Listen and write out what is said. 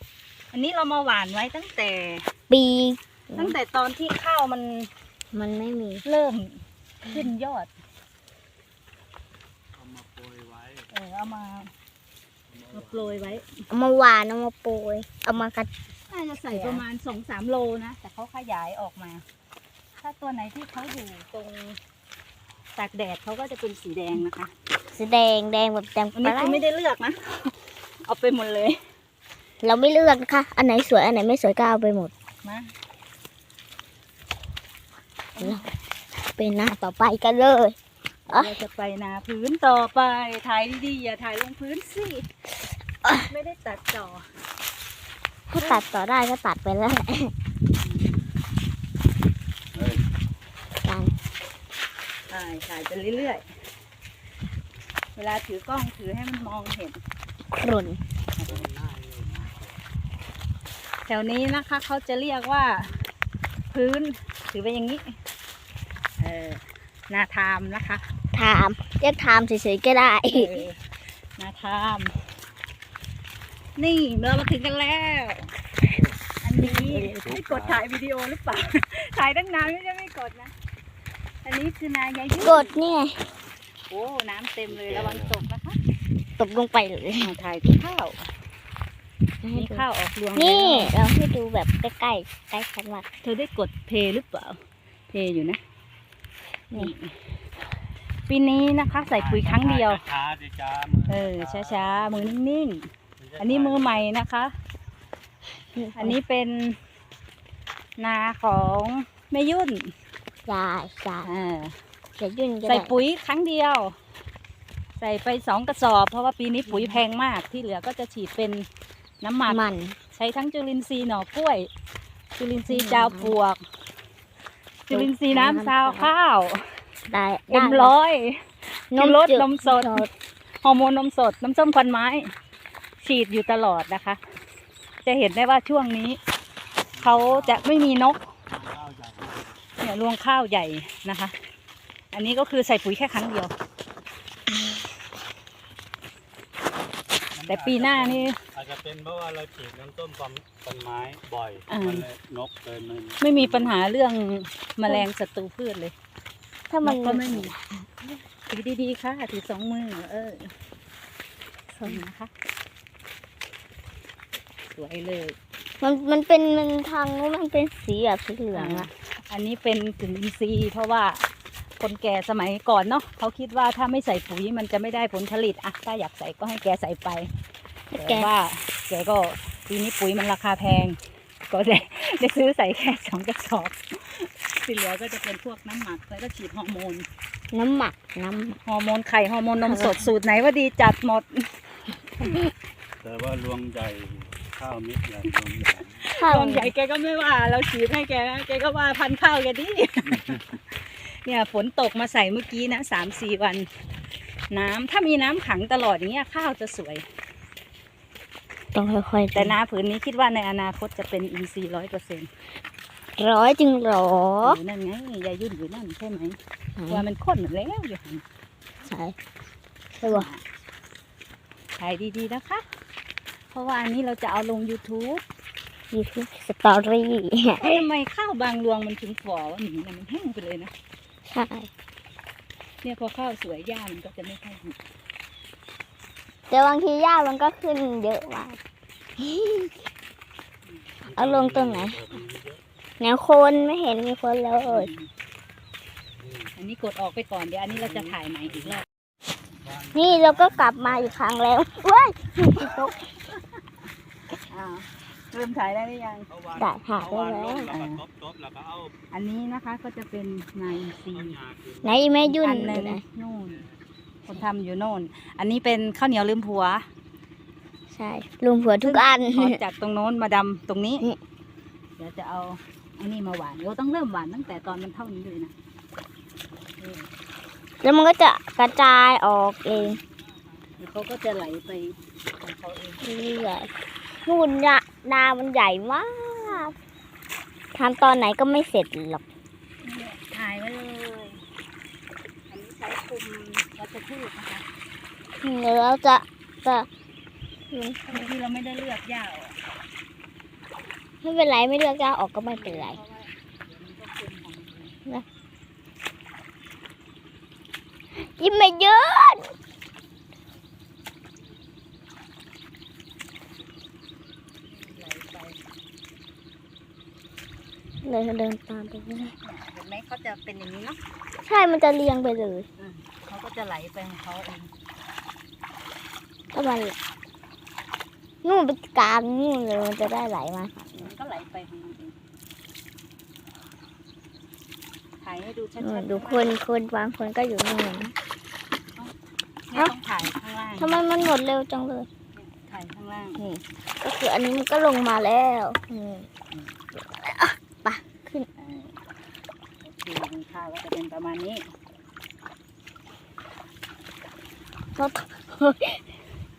อันนี้เรามาหว่านไว้ตั้งแต่ปี ตั้งแต่ตอนที่ข้าวมันมันไม่มีเริ่มขึ้นยอด เอามาโปรยไว้ เออเอามามาโปรยไว้เอามาหวานเอามาโปรยเอามากระน่าจะใส่ประมาณสองสามโลนะ แต่เขาขยายออกมา ถ้าตัวไหนที่เขาอยู่ตรงตากแดดเขาก็จะเป็นสีแดงนะคะสีแดงแดงแบบแดงอันนี้คือไม่ได้เลือกนะ เอาไปหมดเลย เราไม่เลือกนะคะอันไหนสวยอันไหนไม่สวยก็เอาไปหมดมาเป็นหน้าต่อไปกันเลยอะ เราจะไปนาพื้นต่อไปถ่ายดีๆอย่าถ่ายลงพื้นสิไม่ได้ตัดต่อ ถ้าตัดต่อได้ก็ตัดไปแล้วแหละเฮ้ยการถ่ายถ่ายไปเรื่อยๆ เวลาถือกล้องถือให้มันมองเห็นครุนแถวนี้นะคะเขาจะเรียกว่า พื้นถือไปอย่างนี้ เออ นาทามนะคะถามเรียกถามเฉยๆก็ได้เออนาทาม นี่เรามาถึงกันแล้ว อันนี้ไม่กดถ่ายวิดีโอหรือเปล่า ถ่ายตั้งนานไม่ได้ไม่กดนะ อันนี้คือนายายุกดนี่ไงโอ้น้ำเต็มเลยระวังตกนะคะตกลงไปเลยอ่าถ่ายข้าวให้มีดูข้าวออกรวงนี่แล้วเราให้ดูแบบใกล้ๆใกล้ชัดมากเธอได้กดเพลย์หรือเปล่า เพลย์อยู่นะ นี่ปีนี้นะคะ ใส่ปุ๋ยครั้งเดียว ช้าๆสิจ้าเออช้าๆมือนิ่งๆ อันนี้มือใหม่นะคะ อันนี้เป็นนาของแม่ยุ่นยายยายอ่าจะยุ่นก็ใส่ได้ปุ๋ยครั้งเดียว ใส่ไปสองกระสอบ เพราะว่าปีนี้ปุ๋ยแพงมากที่เหลือก็จะฉีดเป็นน้ำหมักมัน ใช้ทั้งจุลินทรีย์หน่อกล้วย จุลินทรีย์จาวปลวก จุลินทรีย์น้ำซาวข้าวได้เอ็มได้ร้อยนชูมรสจืนมสดฮอร์โมนนมสด น้ำส้มควันไม้ ฉีดอยู่ตลอดนะคะ จะเห็นได้ว่าช่วงนี้ เขาจะไม่มีนกข้าวใหญ่เนี่ยรวงข้าวใหญ่นะคะ อันนี้ก็คือใส่ปุ๋ยแค่ครั้งเดียว แต่ปีหน้านี่ อาจจะเป็นเพราะว่าเราฉีดน้ำต้มต้นต้นไม้บ่อยอ่ามั มันเลยนกเลยมันไม่มีปัญหาเรื่องแมลงศัตรูพืชเลยถ้ามันนกก็ไม่มีถือดีๆค่ะถือสองมือ เออสวยนะคะสวยเลยมันมันเป็นมันทางนู้นมันเป็นสีแบบสีเหลืองอะอันนี้เป็นกึ่งอินทรีย์เพราะว่า คนแก่สมัยก่อนเนาะเขาคิดว่าถ้าไม่ใส่ปุ๋ยมันจะไม่ได้ผลผลิตอะถ้าอยากใส่ก็ให้แกใส่ไปแต่ว่าแกก็ปีนี้ปุ๋ยมันราคาแพง ก็ได้ได้ซื้อใส่แค่สองกระสอบที่เหลือก็จะเป็นพวกน้ำหมักแล้วก็ฉีดฮอร์โมน น้ำหมักน้ำหมักฮอร์โมนไข่ฮอร์โมนนมสดสูตรไหนว่าดีจัดหมด แต่ว่ารวงใหญ่ข้าวเม็ดใหญ่รวงใหญ่ข้าวลองใหญ่แกก็ไม่ว่า เราฉีดให้แกนะแกก็ว่าพันธุ์ข้าวแกดี เนี่ยฝนตกมาใส่เมื่อกี้นะสามสี่วัน น้ำถ้ามีน้ำขังตลอดอย่างเงี้ยข้าวจะสวย ต้องค่อยๆแต่นาผืนนี้คิดว่าในอนาคตจะเป็นอินทรีย์ร้อยเปอร์เซ็นต์ร้อยจึงหรออยู่นั่นไงยายยุ่นอยู่นั่นใช่ไหมไหนว่ามันข้นหมดแล้วอยู่หันใช่ใช่ปะถ่ายดีๆนะคะ เพราะว่าอันนี้เราจะเอาลง YouTube ยูทูบสตอรี่เอ้ยทำไมข้าวบางรวงมันถึงฝ่อวะหนีนะมันแห้งไปเลยนะ ใช่เนี่ยพอข้าวสวยย่ามันก็จะไม่ค่อยหนีแต่บางทีหญ้ามันก็ขึ้นเยอะมากเอาลงตรงไหนแนวโคนไม่เห็นมีคนเลยอันนี้กดออกไปก่อนเดี๋ยวอันนี้เราจะถ่ายใหม่อีกรอบนี่เราก็กลับมาอีกครั้งแล้วเว้ยอ่า เริ่มถ่ายได้หรือยังเขาวานได้ค่ะเขาวานได้ลแล้วงแล้วก็ตบตบแล้วก็เอาอันนี้นะคะก็จะเป็นนายซีเอาหญ้าขึ้นไหนแม่ยุ่นอันหนึ่งนู่น คนทำอยู่โน่น อันนี้เป็นข้าวเหนียวลืมผัว ใช่ลุงผัวทุกอัน ถอดจากตรงโน้นมาดำตรงนี้ นี่ เดี๋ยวจะเอาอันนี้มาหวานเราต้องเริ่มหวานตั้งแต่ตอนมันเท่านี้เลยนะเออแล้วมันก็จะกระจายออกเองเดี๋ยวเขาก็จะไหลไปของเขาเอง เรื่อยๆนู่นน่ะ นามันใหญ่มากทำตอนไหนก็ไม่เสร็จหรอกนี่ถ่ายไว้เลย อันนี้ใช้คุมวัชพืชนะคะเดี๋ยวเราจะจะบางทีเราไม่ได้เลือกหญ้าออกไม่เป็นไรไม่เลือกก้าออกก็ไม่เป็นไรเพราะว่าเดี๋ยวมันก็คุมของมันเองยิ้มไม่เยอะ ไหลไป เลยเดินตามไปเรื่อยเนี่ยเห็นไหมเขาจะเป็นอย่างนี้เนาะใช่มันจะเรียงไปเลยเขาก็จะไหลไปของเขาเองก็มันนู่นไปกลางนู่นเลยมันจะได้ไหลมามันก็ไหลไปของมันเองถ่ายให้ดูชัดนู่นๆดูคนคนบางคนก็อยู่นู่น ไม่ต้องถ่ายข้างล่างทำไมมันหมดเร็วจังเลย ถ่ายข้างล่างนี่ก็คืออันนี้มันก็ลงมาแล้วอืมอะไปขึ้น เออดูดูค่า ก็จะเป็นประมาณนี้เรา